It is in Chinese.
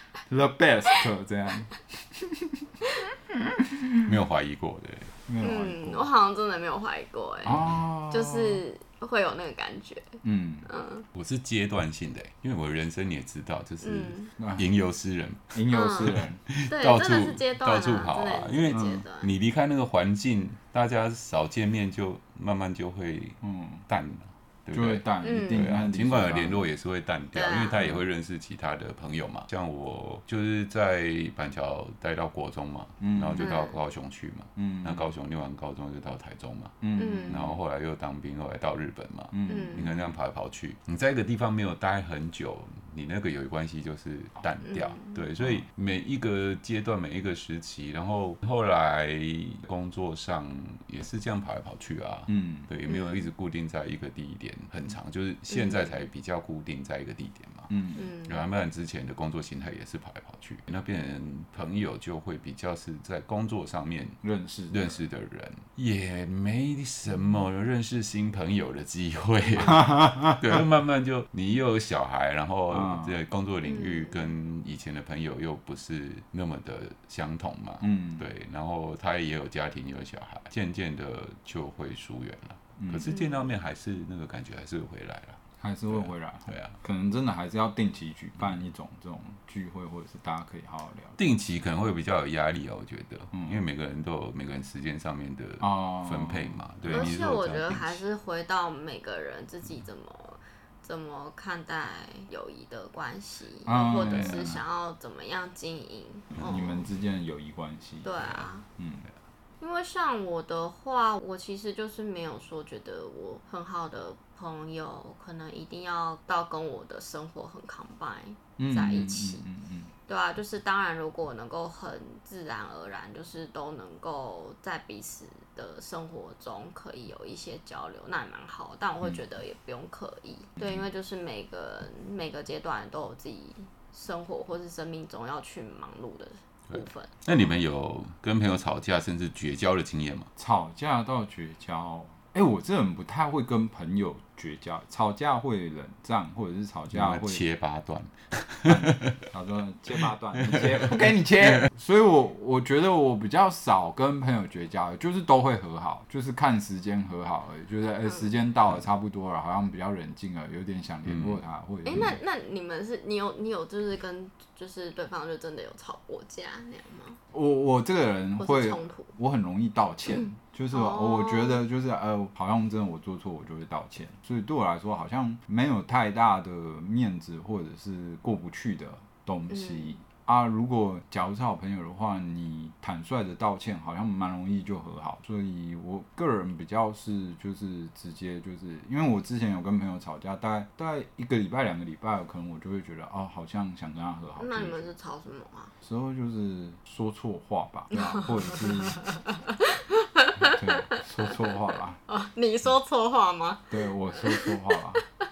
，the best，这样没有怀疑过的。没有怀疑嗯，我过好像真的没有怀疑过，哎，哦，就是会有那个感觉，嗯，嗯我是阶段性的，因为我人生你也知道，就是嗯，吟游诗人，吟游诗人，对，到真的处是阶段到啊，处真跑啊的是因为阶段，你离开那个环境，大家少见面，就慢慢就会嗯，淡了，对不就会对？淡一嗯定对啊，和理尽管所有联当络，也是会淡掉对，啊因为他也会认识其他的朋友嘛。像我就是在板桥待到国中嘛，嗯然后就到嗯高雄去嘛，嗯，那高雄念完高中就到台中嘛，嗯嗯然后后来又当兵，后来到日本嘛，嗯你嗯看这样跑来跑去，你在一个地方没有待很久，你那个友谊关系就是淡掉。嗯对，所以每一个阶段、每一个时期，然后后来工作上也是这样跑来跑去啊。嗯对，也没有一直固定在一个地点很长，就是现在才比较固定在一个地点嘛。嗯然后不然之前的工作形态也是跑来跑去，那变成朋友就会比较是在工作上面认识认识的人，也没什么认识新朋友的机 会。对，就慢慢就你又有小孩，然后嗯这工作领域跟以前的朋友又不是那么的相同嘛。嗯对，然后他也有家庭，也有小孩，渐渐的就会疏远了。嗯可是见到面还是那个感觉，还是会回来了。还是会回来，对啊，可能真的还是要定期举办一种这种聚会，或者是大家可以好好聊定期可能会比较有压力哦，我觉得，嗯因为每个人都有每个人时间上面的哦，分配嘛。对，而你且如果我这觉样得定还期是回到每个人自己怎么怎么看待友谊的关系，啊或者对是想要怎么样经营。嗯哦你们之间的友谊关系，对啊，嗯因为像我的话，我其实就是没有说觉得我很好的朋友，可能一定要到跟我的生活很 combine。嗯在一起嗯嗯对啊，就是当然，如果能够很自然而然，就是都能够在彼此的生活中可以有一些交流，那也蛮好。但嗯我会觉得也不用刻意，对，因为就是每个每个阶段都有自己生活或是生命中要去忙碌的部分。嗯那你们有跟朋友吵架甚至绝交的经验吗？吵架到绝交。哎、我这人不太会跟朋友绝交，吵架会冷战，或者是吵架有没有啊会切八段，他说切八 段，你切不给你切。 所以我我觉得我比较少跟朋友绝交，就是都会和好，就是看时间和好而已，就是哎、嗯时间到了差不多了，好像比较冷静了，有点想联络他，或者哎、是那那你们是你有你有就是跟就是对方就真的有吵过架那样吗？我我这个人或会是冲突？我很容易道歉，就是我,、哦觉得就是呃，好像真的我做错，我就会道歉，所以对我来说好像没有太大的面子或者是过不去的东西。啊，如果假如是好朋友的话，你坦率的道歉，好像蛮容易就和好。所以我个人比较是就是直接就是，因为我之前有跟朋友吵架，大概大概一个礼拜两个礼拜，可能我就会觉得哦，好像想跟他和好。那你们就是吵什么啊？时候就是说错话吧，对吧？或者 是对说错话吧，哦， 你说错话吗？对我说错话吧，